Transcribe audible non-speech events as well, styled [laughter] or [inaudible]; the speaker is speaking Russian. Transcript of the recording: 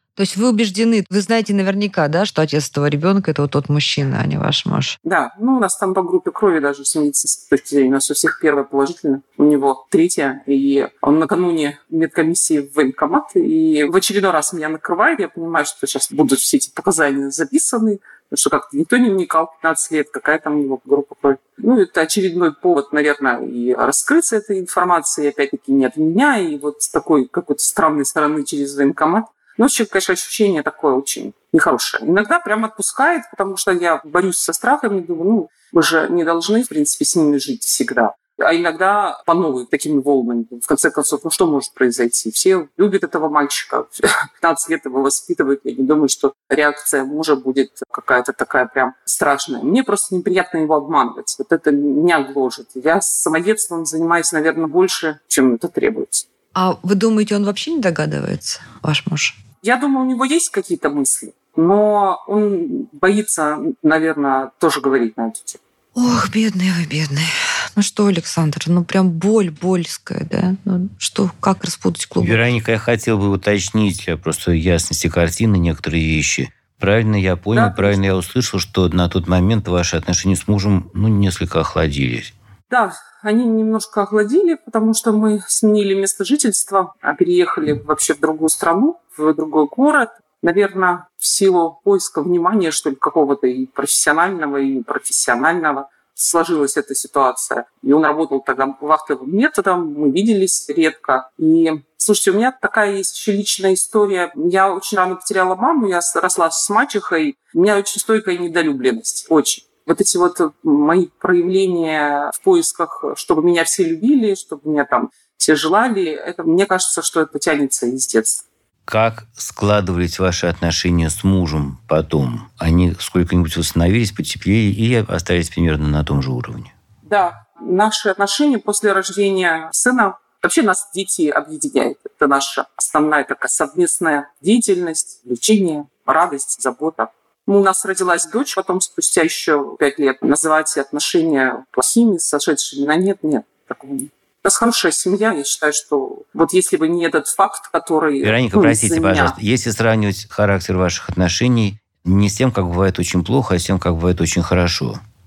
То есть вы убеждены, вы знаете наверняка, да, что отец этого ребенка это вот тот мужчина, а не ваш муж? Да, ну у нас там по группе крови даже с медицинской точки зрения, у нас у всех первая положительная, у него третья, и он накануне медкомиссии в военкомат, и в очередной раз меня накрывает, я понимаю, что сейчас будут все эти показания записаны, что как-то никто не вникал 15 лет, какая там у него группа крови. Ну, это очередной повод, наверное, и раскрыться этой информации, опять-таки, не от меня, и вот с такой какой-то странной стороны через военкомат. Ну, вообще, конечно, ощущение такое очень нехорошее. Иногда прям отпускает, потому что я борюсь со страхами, думаю, ну, мы же не должны, в принципе, с ними жить всегда. А иногда по новой, такими волнами. В конце концов, ну что может произойти? Все любят этого мальчика, [laughs] 15 лет его воспитывают. Я не думаю, что реакция мужа будет какая-то такая прям страшная. Мне просто неприятно его обманывать. Вот это меня гложет. Я самодетством занимаюсь, наверное, больше, чем это требуется. А вы думаете, он вообще не догадывается, ваш муж? Я думаю, у него есть какие-то мысли, но он боится, наверное, тоже говорить на эту тему. Ох, бедный вы, бедный. Ну что, Александр, ну прям боль больская, да? Ну что, как распутать клубок? Вероника, я хотел бы уточнить для просто ясности картины некоторые вещи. Правильно я понял, да, правильно я услышал, что на тот момент ваши отношения с мужем ну, несколько охладились. Да, они немножко охладили, потому что мы сменили место жительства, а переехали вообще в другую страну, в другой город. Наверное, в силу поиска внимания, что ли, какого-то и профессионального, и профессионального сложилась эта ситуация. И он работал тогда вахтовым методом, мы виделись редко. И Слушайте, у меня такая есть еще личная история. Я очень рано потеряла маму, я росла с мачехой. У меня очень стойкая недолюбленность, очень. Вот эти вот мои проявления в поисках, чтобы меня все любили, чтобы меня там все желали, это мне кажется, что это тянется из детства. Как складывались ваши отношения с мужем потом? Они сколько-нибудь восстановились, потеплее и остались примерно на том же уровне? Да, наши отношения после рождения сына Вообще нас дети объединяют. Это наша основная такая совместная деятельность, лечение, радость, забота. У нас родилась дочь, потом спустя еще пять лет называть отношения плохими, сошедшими на нет, нет, такого нет. У нас хорошая семья, я считаю, что вот если бы не этот факт, который... Вероника, ну, простите, меня... пожалуйста, если сравнивать характер ваших отношений не с тем, как бывает очень плохо, а с тем, как бывает очень хорошо,